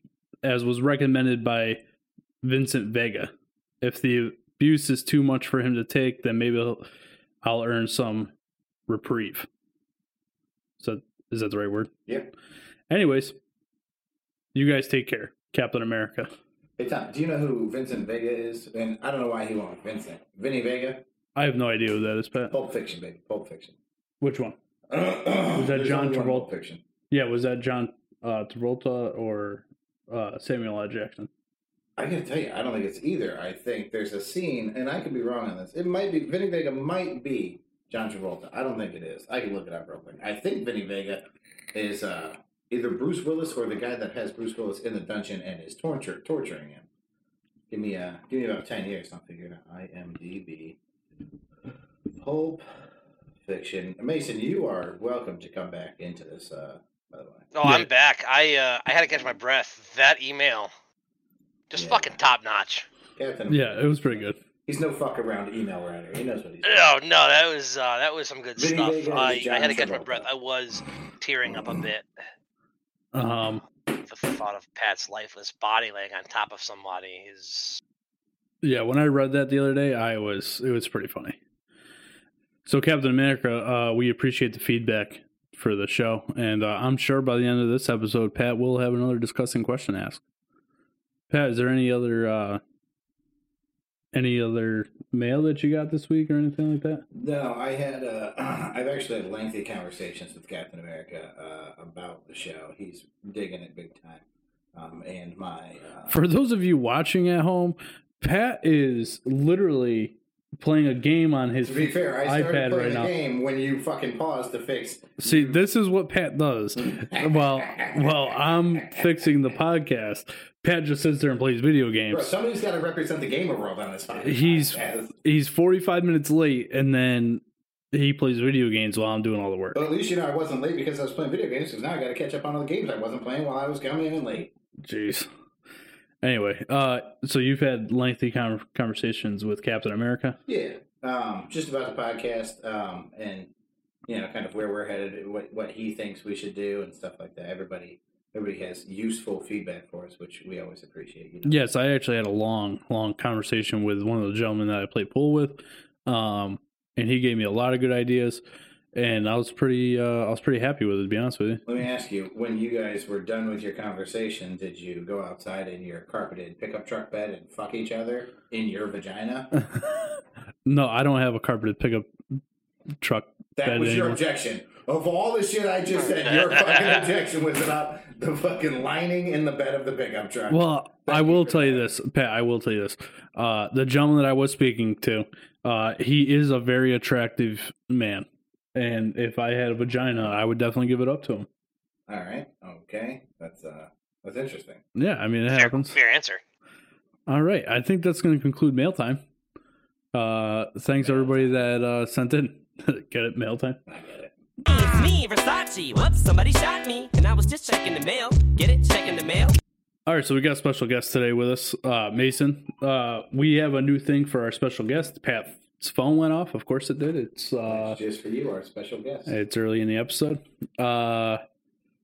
as was recommended by Vincent Vega. If the abuse is too much for him to take, then maybe I'll, I'll earn some reprieve. So is that the right word? Yep. Anyways, you guys take care, Captain America. Hey Tom, do you know who Vincent Vega is? And I don't know why he went with Vincent. Vinny Vega, I have no idea who that is, Pat. Pulp Fiction, baby, Pulp Fiction. Which one? was that John Travolta? Pulp Fiction. Yeah, was that John uh, Travolta or uh, Samuel L. Jackson? I gotta tell you, I don't think it's either. I think there's a scene, and I could be wrong on this. It might be Vinny Vega might be John Travolta. I don't think it is. I can look it up real quick. I think Vinny Vega is uh, either Bruce Willis or the guy that has Bruce Willis in the dungeon and is torture torturing him. Give me uh, give me about ten years. I'll figure it out. IMDb, Pulp Fiction. Mason, you are welcome to come back into this. Uh, by the way, No, Yeah. Oh, I'm back. I uh, I had to catch my breath. That email, just Yeah. fucking top notch. Captain. Yeah, it was pretty good. He's no fuck around email writer. He knows what he's doing. Oh no, that was uh, that was some good Vinny stuff. Vega I, is I had to John catch my Travolta. breath. I was tearing up a bit Um, at the thought of Pat's lifeless body laying on top of somebody. Is Yeah, when I read that the other day, I was it was pretty funny. So Captain America, uh, we appreciate the feedback for the show, and uh, I'm sure by the end of this episode, Pat will have another discussing question asked. Pat, is there any other uh, any other mail that you got this week or anything like that? No, I had. Uh, I've actually had lengthy conversations with Captain America uh, about the show. He's digging it big time. Um, and my uh, For those of you watching at home, Pat is literally playing a game on his to be fair, I started iPad playing right the now. game when you fucking paused to fix. See, this is what Pat does. Well, well, I'm fixing the podcast. Pat just sits there and plays video Bro, games. somebody's got to represent the gamer world on this. podcast. Uh, He's- As- He's 45 minutes late, and then he plays video games while I'm doing all the work. But at least you know I wasn't late because I was playing video games. Because now I got to catch up on all the games I wasn't playing while I was coming in late. Jeez. Anyway, uh, so you've had lengthy con- conversations with Captain America. Yeah, um, just about the podcast um, and you know kind of where we're headed, what what he thinks we should do and stuff like that. Everybody everybody has useful feedback for us, which we always appreciate. You know? Yes, I actually had a long, long conversation with one of the gentlemen that I play pool with, um, and he gave me a lot of good ideas, and I was pretty, uh, I was pretty happy with it. To be honest with you. Let me ask you: When you guys were done with your conversation, did you go outside in your carpeted pickup truck bed and fuck each other in your vagina? no, I don't have a carpeted pickup truck. That Bed was your anymore. objection. Of all the shit I just said, your fucking objection was about the fucking lining in the bed of the pickup truck. Well, Thank I you will for tell you that. this, Pat. I will tell you this. Uh, the gentleman that I was speaking to, uh, he is a very attractive man, and if I had a vagina, I would definitely give it up to him. all right, okay, that's uh, that's interesting. Yeah, I mean it fair, happens. fair answer. All right, I think that's going to conclude mail time. Uh, thanks everybody that uh, sent in. Get it, mail time. I get it. It's me, Versace. Whoops, somebody shot me. And I was just checking the mail. Get it? Checking the mail. All right, so we got a special guest today with us, uh, Mason. Uh, we have a new thing for our special guest. Pat's phone went off. Of course it did. It's uh, It's just for you, our special guest. it's early in the episode. Uh,